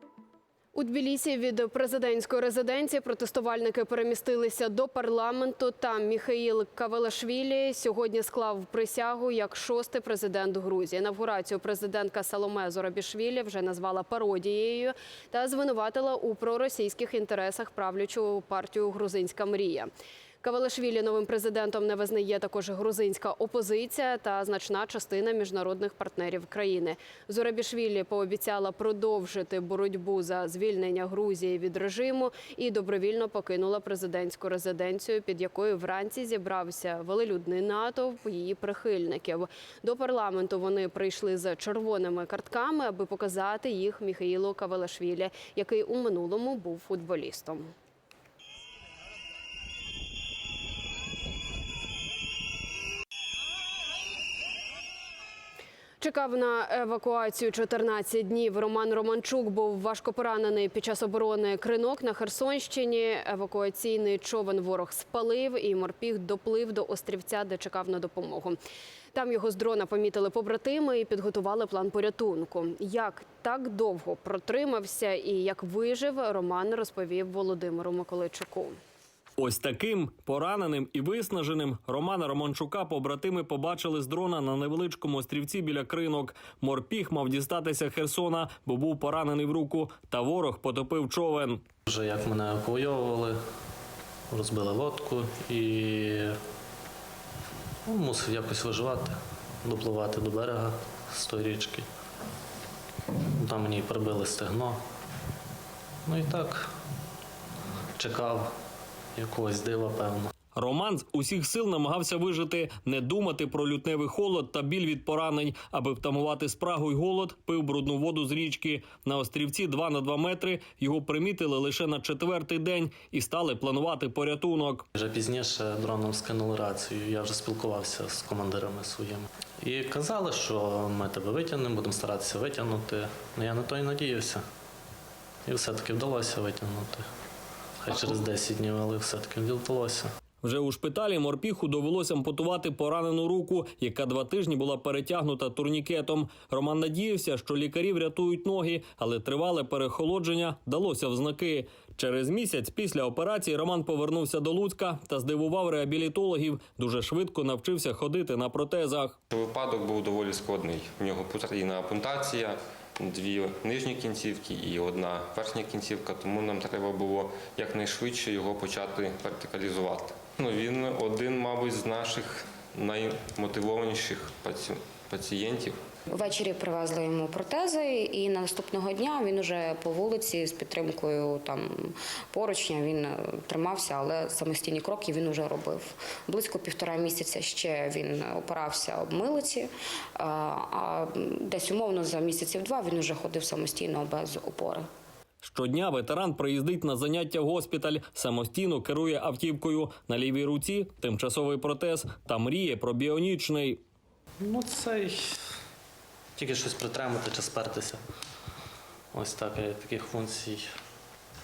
У Тбілісі від президентської резиденції протестувальники перемістилися до парламенту. Там Міхаїл Кавелашвілі сьогодні склав присягу як шостий президент Грузії. Навгурацію президентка Саломе Зорабішвілі вже назвала пародією та звинуватила у проросійських інтересах правлячу партію Грузинська мрія. Кавалашвілі новим президентом не визнає також грузинська опозиція та значна частина міжнародних партнерів країни. Зорабішвілі пообіцяла продовжити боротьбу за звільнення Грузії від режиму і добровільно покинула президентську резиденцію, під якою вранці зібрався велелюдний натовп її прихильників. До парламенту вони прийшли з червоними картками, аби показати їх Міхаїлу Кавалашвілі, який у минулому був футболістом. Чекав на евакуацію 14 днів. Роман Романчук був важко поранений під час оборони кринок на Херсонщині. Евакуаційний човен ворог спалив і морпіг доплив до острівця, де чекав на допомогу. Там його з дрона помітили побратими і підготували план порятунку. Як так довго протримався і як вижив, Роман розповів Володимиру Миколайчуку. Ось таким пораненим і виснаженим Романа Романчука побратими побачили з дрона на невеличкому острівці біля кринок. Морпіг мав дістатися Херсона, бо був поранений в руку, та ворог потопив човен. Вже як мене евакуйовували, розбили лодку і ну, мусив якось виживати, допливати до берега з тої річки. Там мені прибили стегно. Ну і так чекав якогось дива, певно. Роман з усіх сил намагався вижити, не думати про лютневий холод та біль від поранень, аби втамувати спрагу й голод, пив брудну воду з річки. На острівці 2 на 2 метри його примітили лише на четвертий день і стали планувати порятунок. Вже пізніше дроном скинули рацію. Я вже спілкувався з командирами своїми. І казали, що ми тебе витягнемо, будемо старатися витягнути. Ну я на то і надіявся. І все-таки вдалося витягнути. Хай через 10 днів, але все-таки вдалося. Вже у шпиталі морпіху довелося ампутувати поранену руку, яка два тижні була перетягнута турнікетом. Роман надіявся, що лікарі врятують ноги, але тривале перехолодження далося в знаки. Через місяць після операції Роман повернувся до Луцька та здивував реабілітологів. Дуже швидко навчився ходити на протезах. Випадок був доволі складний. У нього потрійна апунтація, дві нижні кінцівки і одна верхня кінцівка, тому нам треба було якнайшвидше його почати вертикалізувати. Ну, він один, мабуть, з наших наймотивованіших паці- пацієнтів. Ввечері привезли йому протези, і наступного дня він уже по вулиці з підтримкою там поручня він е, тримався, але самостійні кроки він уже робив. Близько півтора місяця ще він опирався об милиці, а- а десь умовно за місяців два він уже ходив самостійно без опори. Щодня ветеран приїздить на заняття в госпіталь, самостійно керує автівкою. На лівій руці тимчасовий протез та мріє про біонічний. Ну, це тільки щось притримати чи спертися. Ось так, е, таких функцій